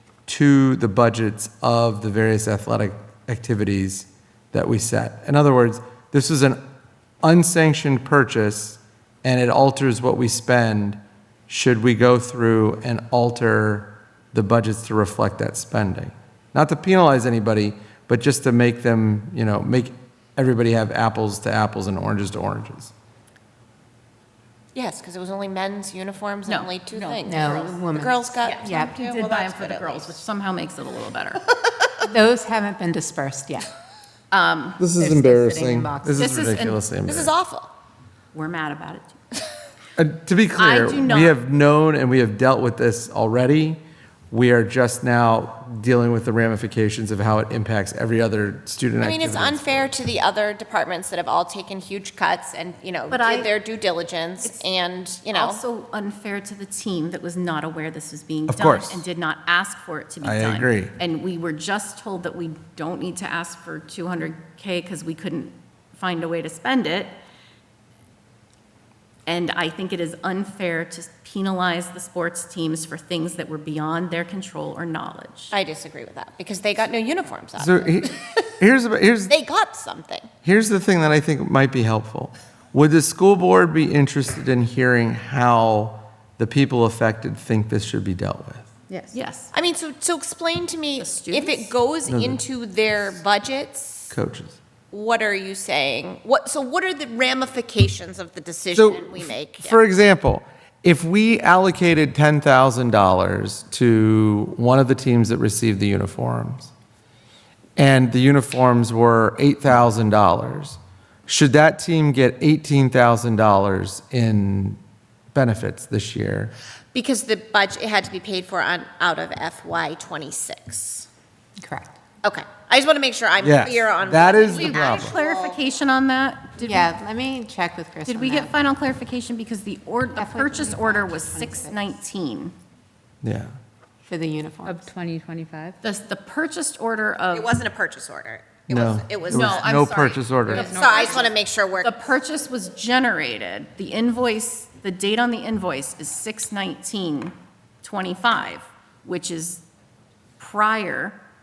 to the budgets of the various athletic activities that we set? In other words, this is an unsanctioned purchase and it alters what we spend. Should we go through and alter the budgets to reflect that spending? Not to penalize anybody, but just to make them, you know, make everybody have apples to apples and oranges to oranges. Yes, because it was only men's uniforms and No, only two no, things. no, Girls. The women's. girls got Yeah, some you too? Did Well, buy them that's for good the at girls, which least. somehow makes it a little better. Those haven't been dispersed yet. Um, This They're is still sitting embarrassing. in boxes. This This is is an- ridiculously This embarrassing. is awful. We're mad about it. too. Uh, To be clear, do we not- have known and we have dealt with this already. We are just now dealing with the ramifications of how it impacts every other student I mean, it's activity. unfair to the other departments that have all taken huge cuts and, you know, But I- did their due diligence It's and, you know, Also unfair to the team that was not aware this was being Of done. course. And did not ask for it to be I done. agree. And we were just told that we don't need to ask for 200K because we couldn't find a way to spend it. And I think it is unfair to penalize the sports teams for things that were beyond their control or knowledge. I disagree with that because they got no uniforms out of So it. he- here's, about- here's, They got something. Here's the thing that I think might be helpful. Would the school board be interested in hearing how the people affected think this should be dealt with? Yes. I mean, so, so explain to me, The if students? it goes into their budgets, Coaches. what are you saying? What, so what are the ramifications of the So, decision we f- make? for example, if we allocated $10,000 to one of the teams that received the uniforms, and the uniforms were $8,000, should that team get $18,000 in benefits this year? Because the budget, it had to be paid for on, out of FY twenty-six. Correct. Okay, I just want to make sure I'm Yes, clear on. that what is the problem. Clarification on that? Did we- Yeah, let me check with Chris Did on we that. get final clarification? Because the or, the Definitely purchase 25, order was 26. 619. Yeah. For the uniforms. Of 2025? The, the purchase order It of, wasn't a purchase order. It No, was- It was, it was no, No, I'm no sorry. purchase order. There was So I just want to make sure we're, the purchase was generated, the invoice, the date on the invoice is 6/19/25, which is prior